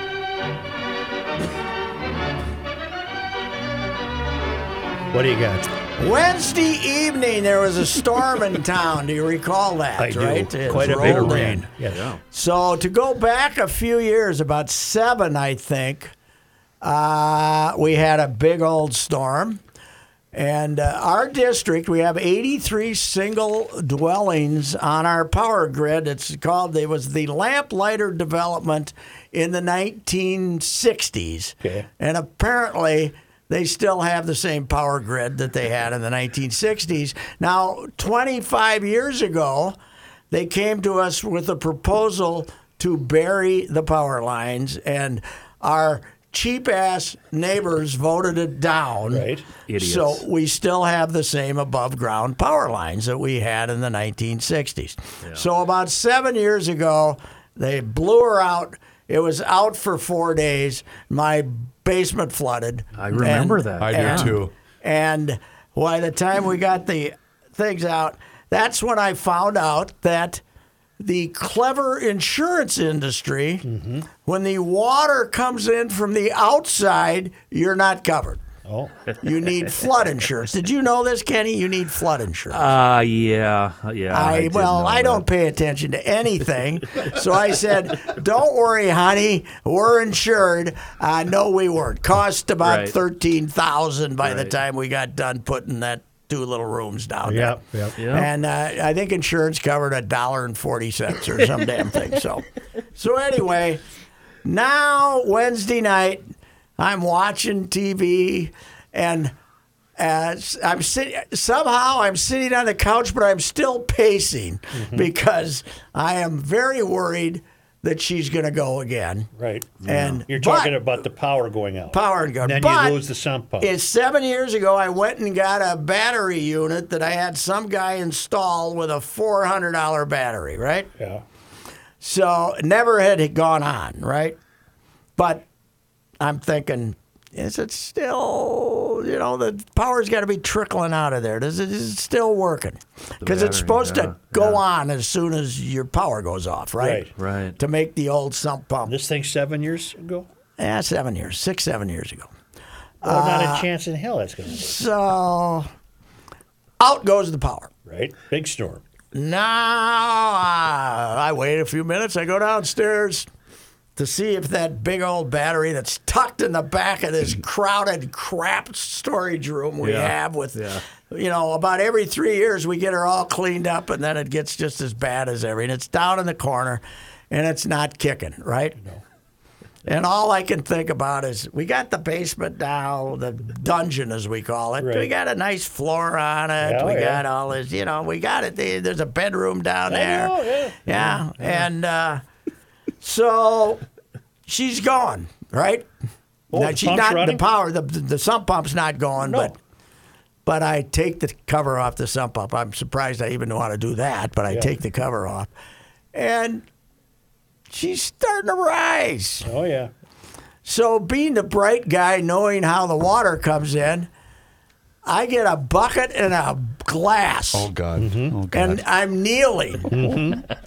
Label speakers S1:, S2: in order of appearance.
S1: What do you got?
S2: Wednesday evening, there was a storm in town. Do you recall that?
S1: I do.
S2: right? It
S1: Quite a bit of
S2: rolled in.
S1: rain. Yes.
S2: So to go back a few years, about seven, I think, uh, we had a big old storm, and uh, our district we have 83 single dwellings on our power grid. It's called. It was the Lamplighter development in the 1960s,
S1: Okay.
S2: and apparently. They still have the same power grid that they had in the 1960s. Now, 25 years ago, they came to us with a proposal to bury the power lines, and our cheap ass neighbors voted it down.
S1: Right. Idiots.
S2: So we still have the same above ground power lines that we had in the 1960s. So about seven years ago, they blew her out. It was out for four days. My basement flooded.
S1: I remember that.
S3: I do
S2: and-
S3: too.
S2: And by the time we got the things out, that's when I found out that the clever insurance industry,
S1: Mm-hmm.
S2: when the water comes in from the outside, you're not covered.
S1: Oh.
S2: You need flood insurance. Did you know this, Kenny? You need flood insurance.
S4: Uh, yeah, yeah.
S2: I,
S4: did
S2: well,
S4: know
S2: I
S4: that.
S2: don't pay attention to anything. so I said, "Don't worry, honey, we're insured." Uh, no, we weren't. Cost about
S4: Right.
S2: thirteen thousand by the
S4: Right.
S2: time we got done putting that two little rooms down.
S1: Yep. Yep.
S4: Yeah.
S2: And uh, I think insurance covered a dollar and forty cents or some damn thing. So, so anyway, now Wednesday night, I'm watching TV, and as I'm sitting, somehow I'm sitting on the couch, but I'm still pacing
S1: Mm-hmm.
S2: because I am very worried that she's going to go again.
S1: Right.
S2: And
S1: You're
S2: but-
S1: talking about the power going out.
S2: power gun.
S1: And then
S2: but
S1: you lose the sump pump.
S2: It's seven years ago. I went and got a battery unit that I had some guy install with a four hundred dollar battery. Right.
S1: yeah.
S2: So never had it gone on. Right. But I'm thinking, is it still? You know, the power's got to be trickling out of there. Does it? Is it still working? Because
S4: battery,
S2: it's supposed
S4: yeah,
S2: to go on as soon as your power goes off. Right.
S1: Right.
S4: Right.
S2: To make the old sump pump.
S1: This thing seven years ago?
S2: yeah, seven years, six, seven years ago.
S1: Oh,
S2: Uh,
S1: not a chance in hell that's going to work.
S2: So out goes the power.
S1: Right. Big storm.
S2: Now uh, I wait a few minutes. I go downstairs to see if that big old battery that's tucked in the back of this crowded crap storage room we have with, you know, about every three years we get her all cleaned up and then it gets just as bad as every. And it's down in the corner and it's not kicking, right? No. And all I can think about is we got the basement now, the dungeon as we call it. We
S1: Right.
S2: got a nice floor on it.
S1: Yeah,
S2: we
S1: yeah.
S2: got all this, you know, we got it. There- There's a bedroom down there.
S1: know, yeah.
S2: yeah. And uh, so she's gone, right?
S1: Oh,
S2: Now,
S1: the
S2: she's
S1: pump's
S2: not
S1: running?
S2: the power. The, the the sump pump's not going,
S1: No.
S2: but but I take the cover off the sump pump. I'm surprised I even know how to do that, but I
S1: Yeah.
S2: take the cover off, and she's starting to rise.
S1: Oh, yeah.
S2: So, being the bright guy, knowing how the water comes in, I get a bucket and a glass.
S3: Oh God.
S4: Mm-hmm.
S3: Oh God.
S2: and I'm kneeling,